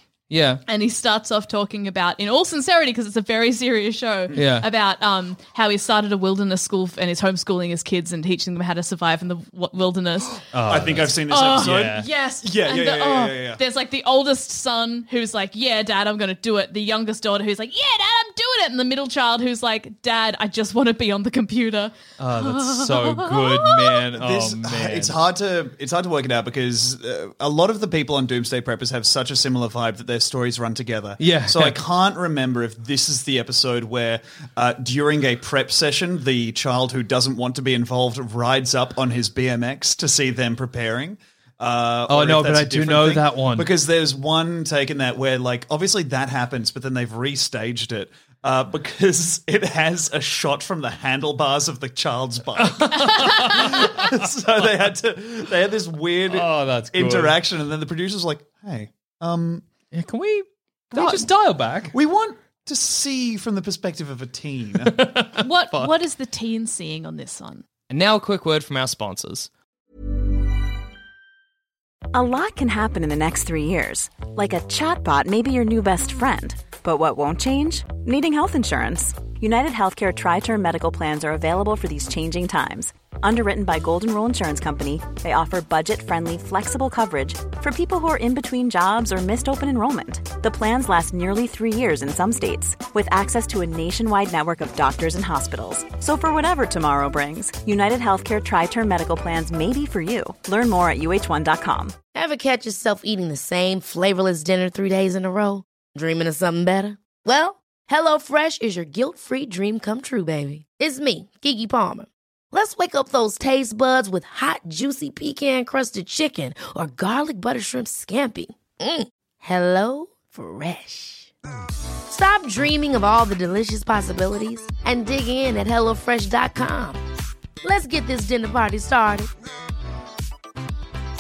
Yeah. and he starts off talking about, in all sincerity, because it's a very serious show, Yeah. about um, how he started a wilderness school and is homeschooling his kids and teaching them how to survive in the w- wilderness. I think I've seen this Oh, episode. yeah. Yes. Yeah, And yeah, the- yeah, yeah, oh, yeah, yeah. There's like the oldest son who's like, yeah, dad, I'm going to do it. The youngest daughter who's like, yeah, dad, I'm doing it. And the middle child who's like, dad, I just want to be on the computer. Oh, that's so good, man. Oh This- man. It's hard to it's hard to work it out because uh, a lot of the people on Doomsday Preppers have such a similar vibe that their stories run together. Yeah. So I can't remember if this is the episode where uh, during a prep session, the child who doesn't want to be involved rides up on his BMX to see them preparing. Uh, Oh, no, but I do know thing. that one. because there's one take in that where like obviously that happens, but then they've restaged it. Uh, because it has a shot from the handlebars of the child's bike, so they had to they had this weird Oh, that's interaction, and then the producers like, "Hey, um, Yeah, can we, can we just dial back? we want to see from the perspective of a teen." What What is the teen seeing on this one? And now a quick word from our sponsors. A lot can happen in the next three years. Like a chatbot may be your new best friend. But what won't change? Needing health insurance. United Healthcare Tri Term Medical Plans are available for these changing times. Underwritten by Golden Rule Insurance Company, they offer budget-friendly, flexible coverage for people who are in between jobs or missed open enrollment. The plans last nearly three years in some states, with access to a nationwide network of doctors and hospitals. So for whatever tomorrow brings, United Healthcare Tri-Term Medical Plans may be for you. Learn more at uhone.com. Ever catch yourself eating the same flavorless dinner three days in a row? Dreaming of something better? Well, HelloFresh is your guilt-free dream come true, baby. It's me, Keke Palmer. Let's wake up those taste buds with hot, juicy pecan-crusted chicken or garlic butter shrimp scampi. Mm. Hello Fresh. Stop dreaming of all the delicious possibilities and dig in at HelloFresh.com. Let's get this dinner party started.